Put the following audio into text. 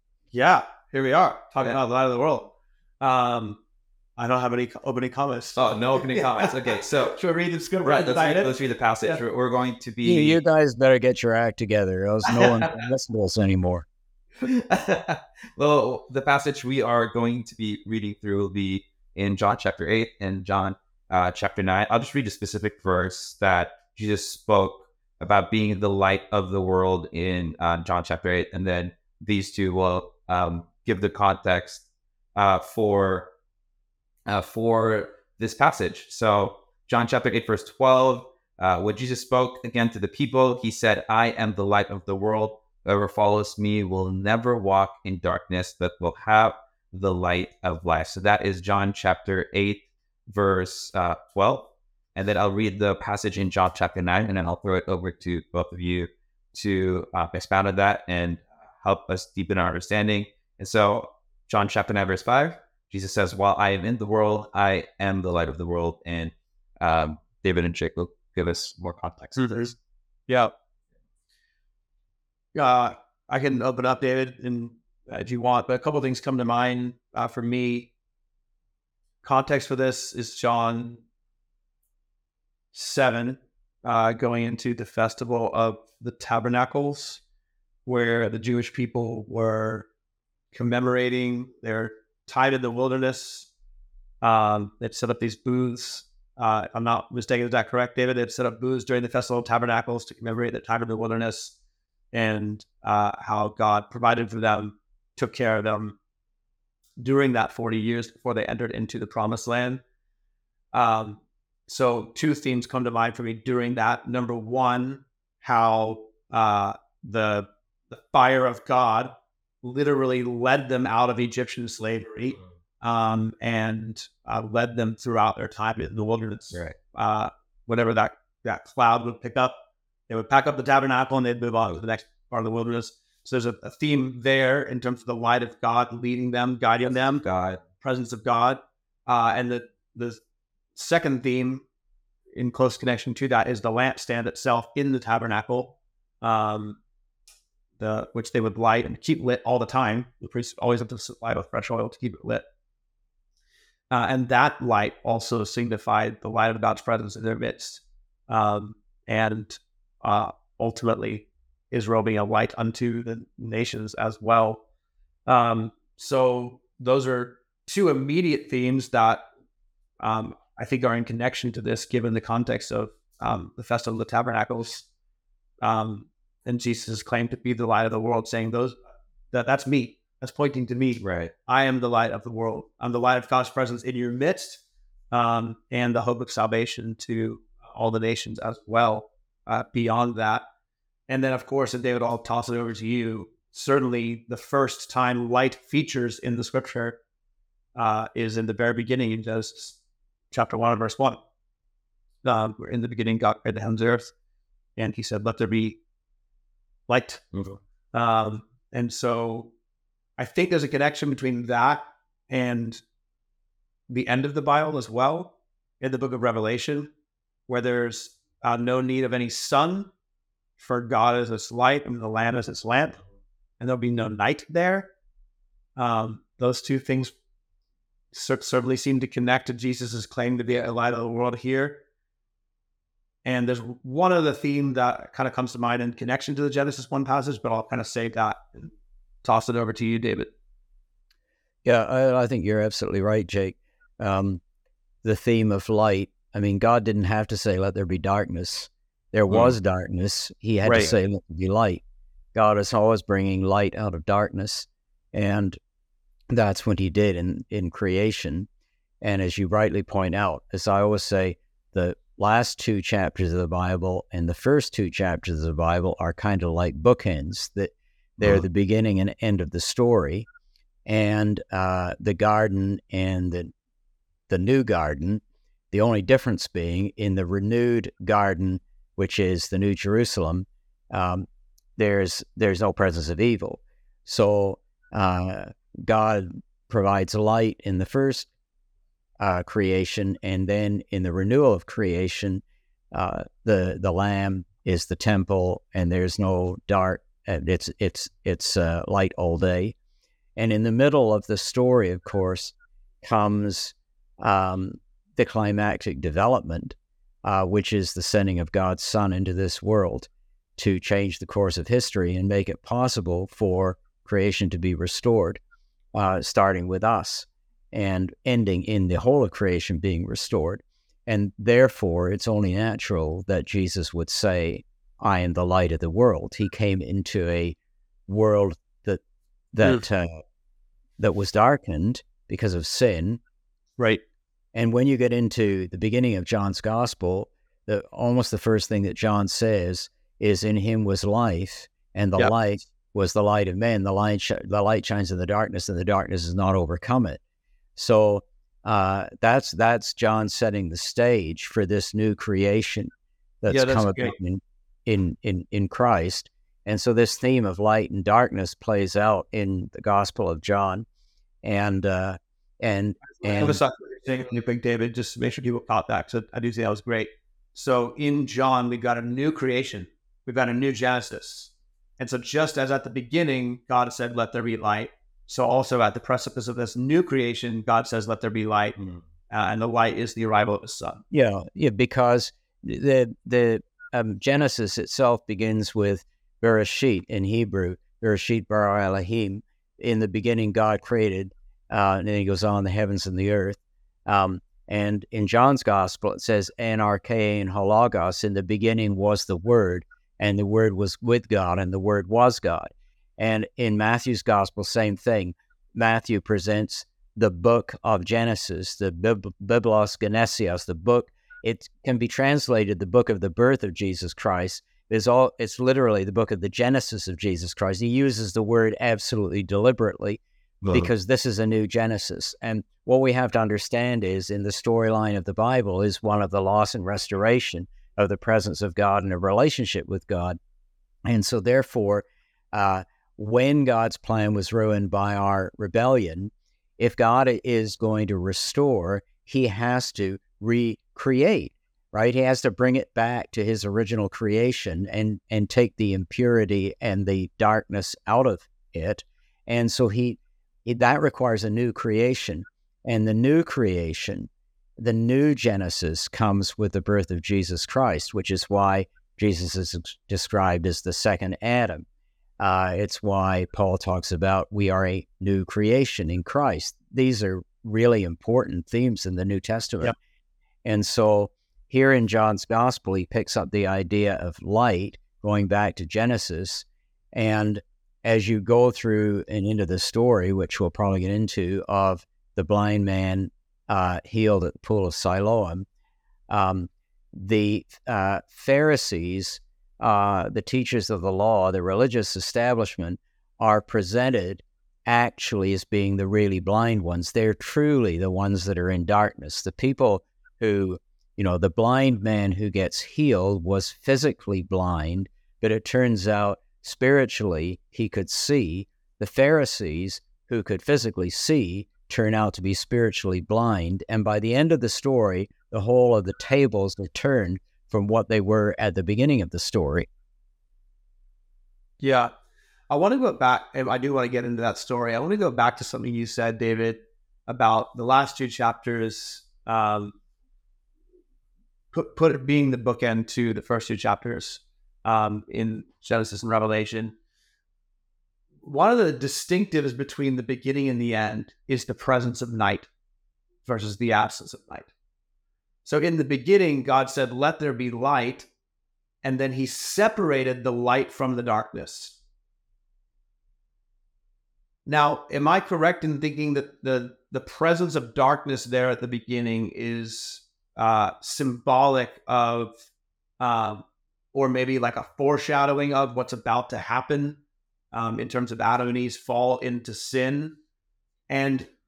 Yeah, here we are talking yeah. about the light of the world. Um, I don't have any opening comments. Oh, no opening comments. Okay, so should we read the scripture? Right, let's read, let's read, the passage. Yeah. We're going to be. You, you, guys better get your act together, else no one can listen to us anymore. well, the passage we are going to be reading through will be in John chapter eight and John uh, chapter nine. I'll just read a specific verse that Jesus spoke about being the light of the world in uh, John chapter eight, and then these two will um, give the context uh, for uh, for this passage. So, John chapter 8, verse 12, uh, when Jesus spoke again to the people, he said, I am the light of the world. Whoever follows me will never walk in darkness, but will have the light of life. So, that is John chapter 8, verse uh, 12. And then I'll read the passage in John chapter 9, and then I'll throw it over to both of you to uh, expound on that and help us deepen our understanding. And so, John chapter 9, verse 5 Jesus says, While I am in the world, I am the light of the world. And um, David and Jake will give us more context. Mm-hmm. Yeah. Uh, I can open up, David, and uh, if you want, but a couple things come to mind uh, for me. Context for this is John 7, uh, going into the festival of the tabernacles, where the Jewish people were commemorating their time in the wilderness. Um, they've set up these booths. Uh, I'm not mistaken, is that correct, David? They've set up booths during the Festival of Tabernacles to commemorate the time in the wilderness and uh, how God provided for them, took care of them during that 40 years before they entered into the promised land. Um, so, two themes come to mind for me during that. Number one, how uh, the, the fire of God literally led them out of Egyptian slavery mm. um, and uh, led them throughout their time in the wilderness. Right. Uh, whatever that, that cloud would pick up, they would pack up the tabernacle and they'd move on to the next part of the wilderness. So there's a, a theme there in terms of the light of God leading them, guiding them, God, presence of God. Uh, and the, the second theme in close connection to that is the lampstand itself in the tabernacle. Um, which they would light and keep lit all the time. The priests always have to supply with fresh oil to keep it lit. Uh, and that light also signified the light of God's presence in their midst. Um, and uh, ultimately, Israel being a light unto the nations as well. Um, so, those are two immediate themes that um, I think are in connection to this, given the context of um, the Festival of the Tabernacles. Um, and Jesus claimed to be the light of the world, saying those that that's me. That's pointing to me. Right. I am the light of the world. I'm the light of God's presence in your midst, um, and the hope of salvation to all the nations as well. Uh, beyond that, and then of course, and David, I'll toss it over to you. Certainly, the first time light features in the scripture uh, is in the very beginning in Genesis chapter one, verse one. Um, in the beginning, God created the heavens and earth, and He said, "Let there be liked. Mm-hmm. Um, and so I think there's a connection between that and the end of the Bible as well in the book of Revelation, where there's uh, no need of any sun, for God is its light and the Lamb is its lamp, and there'll be no night there. Um, those two things certainly seem to connect to Jesus' claim to be a light of the world here. And there's one other theme that kind of comes to mind in connection to the Genesis 1 passage, but I'll kind of save that and toss it over to you, David. Yeah, I, I think you're absolutely right, Jake. Um, the theme of light, I mean, God didn't have to say, let there be darkness. There hmm. was mm. darkness. He had right. to say, let there be light. God is always bringing light out of darkness. And that's what he did in, in creation. And as you rightly point out, as I always say, the last two chapters of the Bible and the first two chapters of the Bible are kind of like bookends that they're uh-huh. the beginning and end of the story. And uh, the garden and the the new garden The only difference being in the renewed garden, which is the New Jerusalem, um, there's there's no presence of evil. So uh, God provides light in the first uh, creation, and then in the renewal of creation, uh, the the Lamb is the temple, and there's no dark. It's it's it's uh, light all day, and in the middle of the story, of course, comes um, the climactic development, uh, which is the sending of God's Son into this world to change the course of history and make it possible for creation to be restored, uh, starting with us and ending in the whole of creation being restored. And therefore, it's only natural that Jesus would say, I am the light of the world. He came into a world that that mm. uh, that was darkened because of sin. Right. And when you get into the beginning of John's gospel, the almost the first thing that John says is in him was life, and the yep. light was the light of men. The light, sh- the light shines in the darkness, and the darkness has not overcome it. So uh, that's that's John setting the stage for this new creation that's, yeah, that's come about in, in in in Christ. And so this theme of light and darkness plays out in the Gospel of John, and uh, and and. I saying Big David, just to make sure people caught that. So I do think that was great. So in John, we've got a new creation. We've got a new Genesis. And so just as at the beginning, God said, let there be light. So also at the precipice of this new creation, God says, let there be light. Mm-hmm. Uh, and the light is the arrival of the sun. Yeah, yeah, because the the um, Genesis itself begins with Bereshit in Hebrew, Bereshit bara Elohim. In the beginning, God created, uh, and then he goes on the heavens and the earth. Um, and in John's gospel, it says, Anarchein hologos, in the beginning was the Word, and the Word was with God, and the Word was God. And in Matthew's gospel, same thing. Matthew presents the book of Genesis, the Bib- Biblos Genesios, the book. It can be translated the book of the birth of Jesus Christ. It's all. It's literally the book of the Genesis of Jesus Christ. He uses the word absolutely deliberately uh-huh. because this is a new Genesis. And what we have to understand is in the storyline of the Bible is one of the loss and restoration of the presence of God and a relationship with God. And so, therefore, uh, when God's plan was ruined by our rebellion, if God is going to restore, he has to recreate, right? He has to bring it back to his original creation and, and take the impurity and the darkness out of it. And so he that requires a new creation. And the new creation, the new Genesis comes with the birth of Jesus Christ, which is why Jesus is described as the second Adam. Uh, it's why Paul talks about we are a new creation in Christ. These are really important themes in the New Testament. Yep. And so here in John's gospel, he picks up the idea of light going back to Genesis. And as you go through and into the story, which we'll probably get into, of the blind man uh, healed at the pool of Siloam, um, the uh, Pharisees, uh, the teachers of the law, the religious establishment, are presented actually as being the really blind ones. They're truly the ones that are in darkness. The people who, you know, the blind man who gets healed was physically blind, but it turns out spiritually he could see. The Pharisees, who could physically see, turn out to be spiritually blind. And by the end of the story, the whole of the tables are turned from what they were at the beginning of the story. Yeah. I want to go back, and I do want to get into that story. I want to go back to something you said, David, about the last two chapters, um, put, put it being the bookend to the first two chapters um, in Genesis and Revelation. One of the distinctives between the beginning and the end is the presence of night versus the absence of night. So in the beginning, God said, Let there be light. And then he separated the light from the darkness. Now, am I correct in thinking that the, the presence of darkness there at the beginning is uh, symbolic of um, or maybe like a foreshadowing of what's about to happen um, in terms of Adam and Eve's fall into sin? And